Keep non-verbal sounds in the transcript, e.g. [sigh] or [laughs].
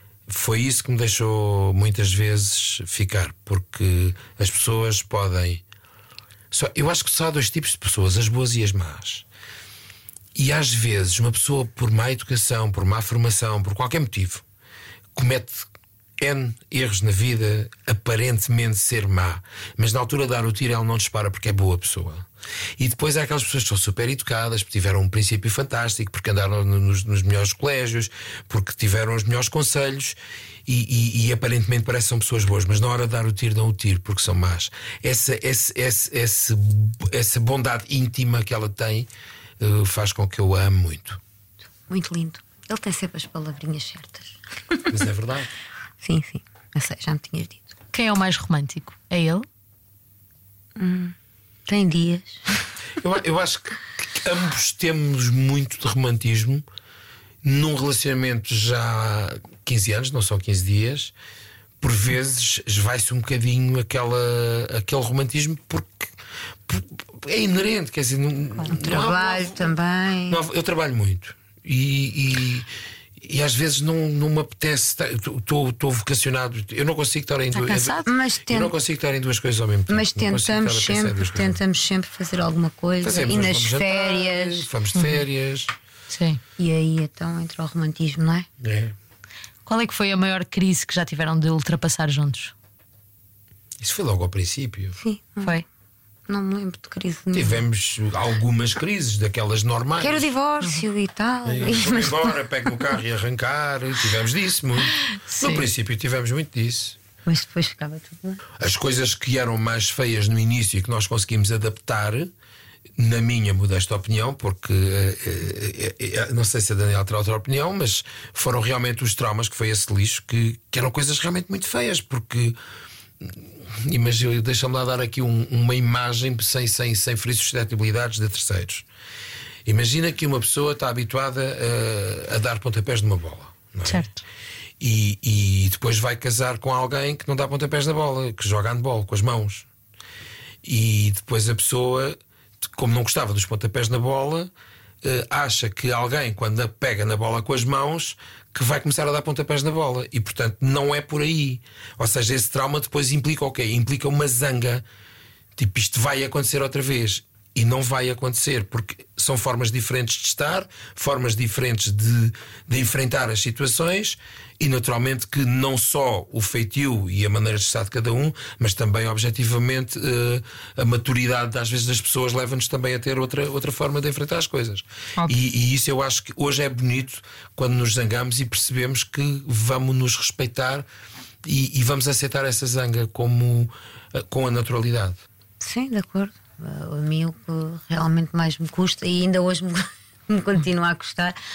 foi isso que me deixou muitas vezes ficar. Porque as pessoas podem. Só, eu acho que só há dois tipos de pessoas, as boas e as más. E às vezes, uma pessoa, por má educação, por má formação, por qualquer motivo, comete N erros na vida, aparentemente ser má, mas na altura de dar o tiro ela não dispara porque é boa pessoa. E depois há aquelas pessoas que são super educadas, porque tiveram um princípio fantástico, porque andaram no- nos, nos melhores colégios, porque tiveram os melhores conselhos e, e- e aparentemente parecem são pessoas boas, mas na hora de dar o tiro, dão o tiro porque são más. Essa, esse- esse- essa bondade íntima que ela tem eh, faz com que eu a ame muito. Muito lindo. Ele tem sempre as palavrinhas certas. Mas é verdade. [laughs] Sim, sim. Eu sei, já me tinhas dito. Quem é o mais romântico? É ele? Tem dias. Eu, eu acho que ambos temos muito de romantismo num relacionamento já há 15 anos, não são 15 dias. Por vezes esvai-se um bocadinho aquela, aquele romantismo porque, porque é inerente, quer dizer, não, não há- Trabalho também. não há- eu trabalho muito e, e, e às vezes não, não me apetece. Estou vocacionado, eu não consigo estar em Está duas. cansado? Mas, Eu ten- não consigo estar em duas coisas ao mesmo tempo. mas tentamos sempre, tentamos sempre fazer alguma coisa. Fazemos, e nas vamos jantar, férias. Vamos de férias. Sim. E aí então entra o romantismo, não é? É. Qual é que foi a maior crise que já tiveram de ultrapassar juntos? Isso foi logo ao princípio. Sim. Foi? Não me lembro de crise nenhuma. Tivemos algumas crises, daquelas normais. Quero o divórcio e tal. E vou mas- embora, pego no carro e arrancar. Tivemos disso muito. Sim. No princípio tivemos muito disso. Mas depois ficava tudo bem. As coisas que eram mais feias no início e que nós conseguimos adaptar na minha modesta opinião, porque eh, eh, eh, não sei se a Daniela terá outra opinião, mas foram realmente os traumas que foi esse lixo que, que eram coisas realmente muito feias, porque imagina, deixa-me lá dar aqui um- uma imagem sem, sem, sem ferir suscetibilidades de terceiros. Imagina que uma pessoa está habituada a, a dar pontapés numa bola. não é? Certo. E, e depois vai casar com alguém que não dá pontapés na bola, que joga handball com as mãos. E depois a pessoa, como não gostava dos pontapés na bola, eh, acha que alguém, quando pega na bola com as mãos, que vai começar a dar pontapés na bola. E portanto não é por aí. Ou seja, esse trauma depois implica o quê? Implica uma zanga. Tipo, isto vai acontecer outra vez. E não vai acontecer, porque são formas diferentes de estar, formas diferentes de, de enfrentar as situações, e naturalmente que não só o feitio e a maneira de estar de cada um, mas também, objetivamente, eh, a maturidade às vezes das pessoas leva-nos também a ter outra, outra forma de enfrentar as coisas. Óbvio. E, e isso eu acho que hoje é bonito quando nos zangamos e percebemos que vamos nos respeitar e, e vamos aceitar essa zanga como, eh, com a naturalidade. Sim, de acordo. A mim o que realmente mais me custa e ainda hoje me, [laughs] me continua a custar.